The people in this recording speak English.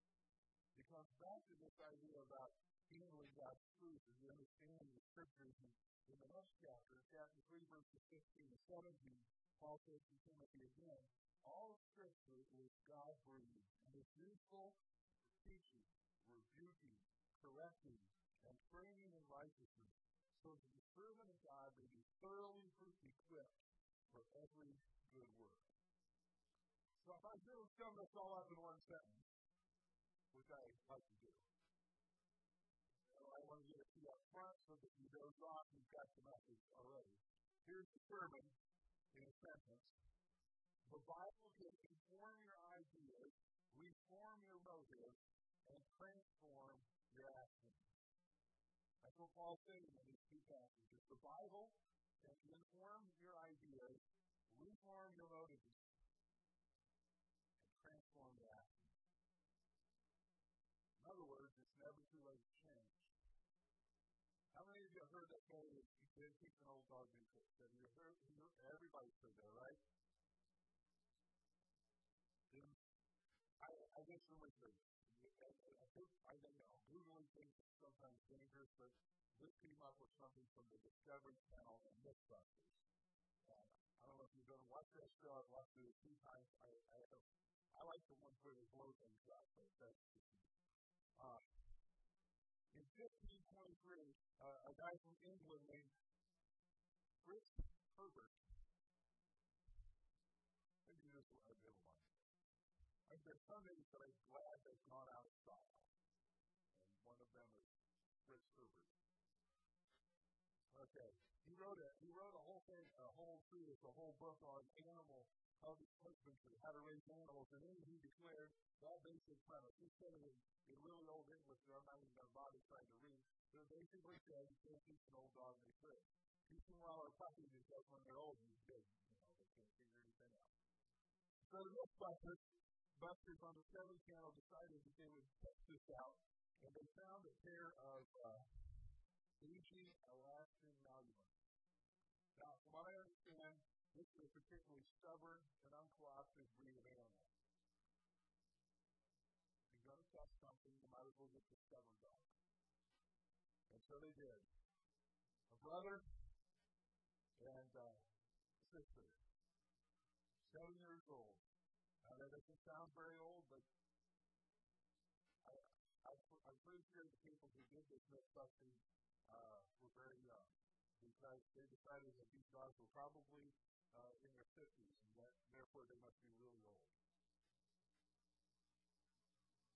It comes back to this idea about handling God's truth and understanding the scriptures. In the next chapter, chapter 3, verses 15 and 17, Paul says to Timothy again, all scripture is God breathed and is useful for teaching, rebuking, correcting, and training in righteousness, so that the servant of God may be thoroughly equipped for every good work. So if I do sum this all up in one sentence, which I like to do, I want to get it to you up front so that you doze off, you've got the message already. Here's the sermon in a sentence. The Bible can inform your ideas, reform your motives, and transform your actions. That's what Paul's saying in these two passages. The Bible can inform your ideas, reform your motives, the action. In other words, it's never too late to change. How many of saying, you can keep an old dog new coat? Have you heard, everybody said that, right? I, I guess the research. I don't know. Googling things is sometimes dangerous, but this came up with something from the Discovery Channel and Mythbusters. And I don't know if you've ever watched that show. I've watched it a few times. I, I I like the ones where they blow things up, but that's just me. Uh, in 1523, uh, a guy from England named Fritz Herbert, maybe this will have never mind. I said, some names that I'm glad they've gone out of style. And one of them is Fitzherbert. Okay. He wrote a he wrote a whole thing, a whole treatise, a whole book on animal husbandry, how to raise animals, and then he declared that basic premise. He said it in, in really old English that I'm not even going to bother trying to read. It basically you can't teach an old dog new tricks. Teach them while they're puppies because when they're old, he's big. You know, they can't figure anything out. So the Mythbusters, Busters on the Seven Channel decided that they would test this out, and they found a pair of uh, aging Alaskan Malamutes. Now, from what I understand, this is a particularly stubborn and uncooperative breed of animal. If you're going to test something, you might as well get the stubborn dog. And so they did. A brother and a sister, seven years old. Now that doesn't sound very old, but I, I, I'm pretty sure the people who did this myth busting uh, were very young because they decided that these dogs were probably uh, in their 50s, and that, therefore they must be really old.